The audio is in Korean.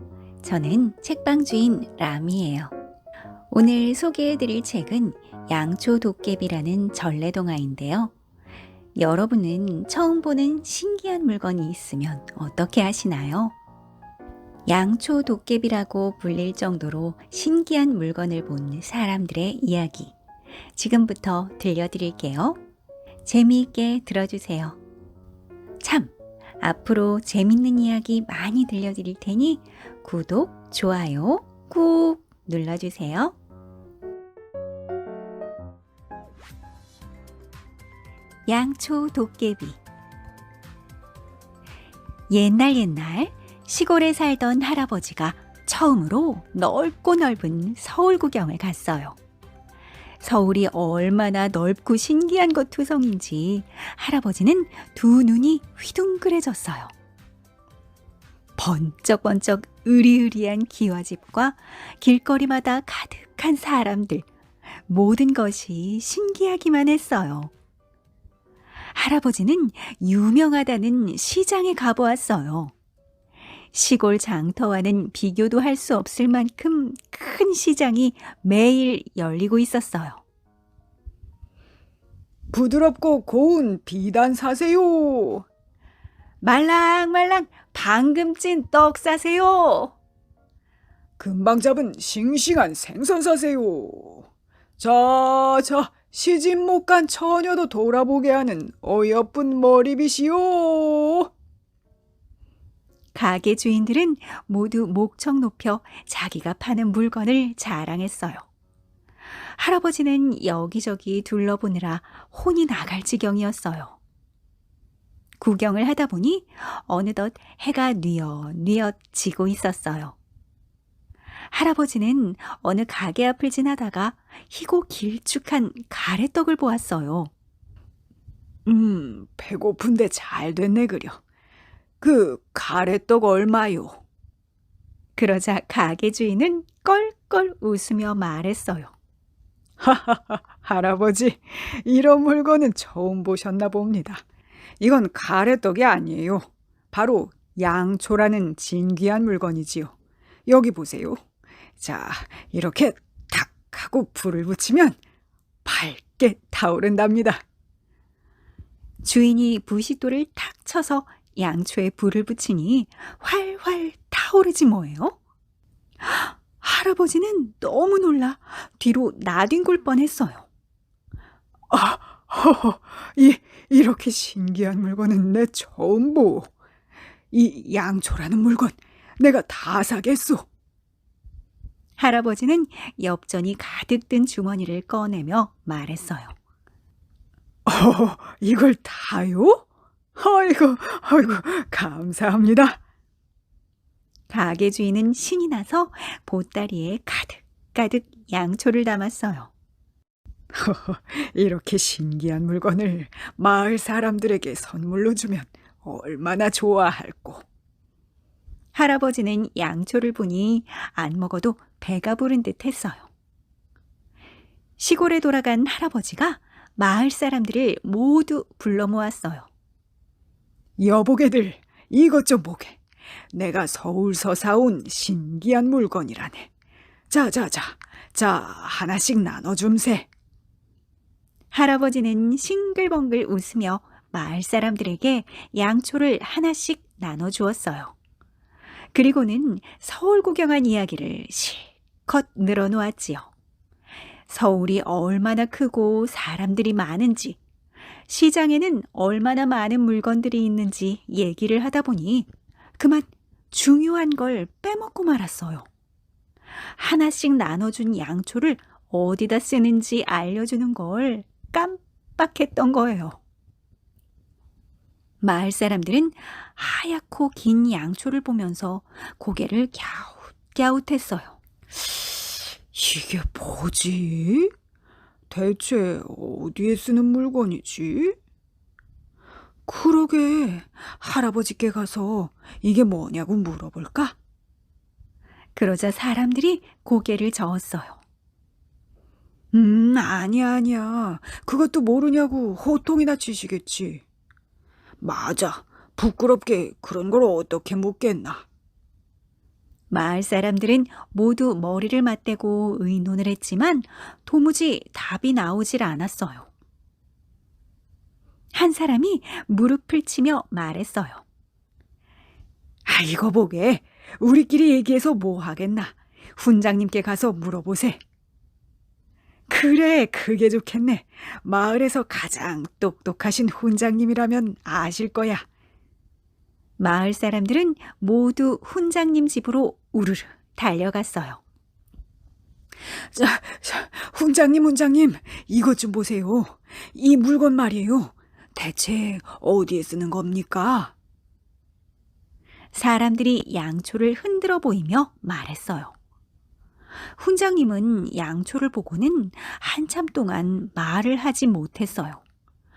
저는 책방 주인 람이에요. 오늘 소개해드릴 책은 양초 도깨비라는 전래동화인데요. 여러분은 처음 보는 신기한 물건이 있으면 어떻게 하시나요? 양초 도깨비라고 불릴 정도로 신기한 물건을 본 사람들의 이야기. 지금부터 들려드릴게요. 재미있게 들어주세요. 참, 앞으로 재밌는 이야기 많이 들려드릴 테니 구독, 좋아요 꾹 눌러주세요. 양초 도깨비 옛날 옛날 시골에 살던 할아버지가 처음으로 넓고 넓은 서울 구경을 갔어요. 서울이 얼마나 넓고 신기한 것 투성인지 할아버지는 두 눈이 휘둥그레졌어요. 번쩍번쩍 으리으리한 기와집과 길거리마다 가득한 사람들, 모든 것이 신기하기만 했어요. 할아버지는 유명하다는 시장에 가보았어요. 시골 장터와는 비교도 할 수 없을 만큼 큰 시장이 매일 열리고 있었어요. 부드럽고 고운 비단 사세요. 말랑말랑 방금 찐 떡 사세요. 금방 잡은 싱싱한 생선 사세요. 자, 자, 시집 못 간 처녀도 돌아보게 하는 어여쁜 머리빗이요. 가게 주인들은 모두 목청 높여 자기가 파는 물건을 자랑했어요. 할아버지는 여기저기 둘러보느라 혼이 나갈 지경이었어요. 구경을 하다 보니 어느덧 해가 뉘엿뉘엿 지고 있었어요. 할아버지는 어느 가게 앞을 지나다가 희고 길쭉한 가래떡을 보았어요. 음, 배고픈데 잘 됐네 그려. 그 가래떡 얼마요? 그러자 가게 주인은 껄껄 웃으며 말했어요. 하하하, 할아버지, 이런 물건은 처음 보셨나 봅니다. 이건 가래떡이 아니에요. 바로 양초라는 진귀한 물건이지요. 여기 보세요. 자, 이렇게 탁 하고 불을 붙이면 밝게 타오른답니다. 주인이 부싯돌을 탁 쳐서 양초에 불을 붙이니 활활 타오르지 뭐예요? 헉, 할아버지는 너무 놀라 뒤로 나뒹굴 뻔했어요. 아, 허허, 이, 이렇게 신기한 물건은 내 처음 보. 이 양초라는 물건 내가 다 사겠소. 할아버지는 엽전이 가득 든 주머니를 꺼내며 말했어요. 어, 이걸 다요? 아이고, 아이고, 감사합니다. 가게 주인은 신이 나서 보따리에 가득 가득 양초를 담았어요. 이렇게 신기한 물건을 마을 사람들에게 선물로 주면 얼마나 좋아할꼬. 할아버지는 양초를 보니 안 먹어도 배가 부른 듯 했어요. 시골에 돌아간 할아버지가 마을 사람들을 모두 불러 모았어요. 여보게들, 이것 좀 보게. 내가 서울서 사온 신기한 물건이라네. 자, 자, 자, 자, 하나씩 나눠줌세. 할아버지는 싱글벙글 웃으며 마을 사람들에게 양초를 하나씩 나눠 주었어요. 그리고는 서울 구경한 이야기를 실컷 늘어놓았지요. 서울이 얼마나 크고 사람들이 많은지, 시장에는 얼마나 많은 물건들이 있는지 얘기를 하다 보니 그만 중요한 걸 빼먹고 말았어요. 하나씩 나눠준 양초를 어디다 쓰는지 알려주는 걸 깜빡했던 거예요. 마을 사람들은 하얗고 긴 양초를 보면서 고개를 갸웃갸웃했어요. 이게 뭐지? 대체 어디에 쓰는 물건이지? 그러게, 할아버지께 가서 이게 뭐냐고 물어볼까? 그러자 사람들이 고개를 저었어요. 음, 아니야, 아니야. 그것도 모르냐고 호통이나 치시겠지. 맞아. 부끄럽게 그런 걸 어떻게 묻겠나. 마을 사람들은 모두 머리를 맞대고 의논을 했지만 도무지 답이 나오질 않았어요. 한 사람이 무릎을 치며 말했어요. 아, 이거 보게. 우리끼리 얘기해서 뭐 하겠나. 훈장님께 가서 물어보세. 그래, 그게 좋겠네. 마을에서 가장 똑똑하신 훈장님이라면 아실 거야. 마을 사람들은 모두 훈장님 집으로 우르르 달려갔어요. 자, 자, 훈장님, 훈장님, 이것 좀 보세요. 이 물건 말이에요. 대체 어디에 쓰는 겁니까? 사람들이 양초를 흔들어 보이며 말했어요. 훈장님은 양초를 보고는 한참 동안 말을 하지 못했어요.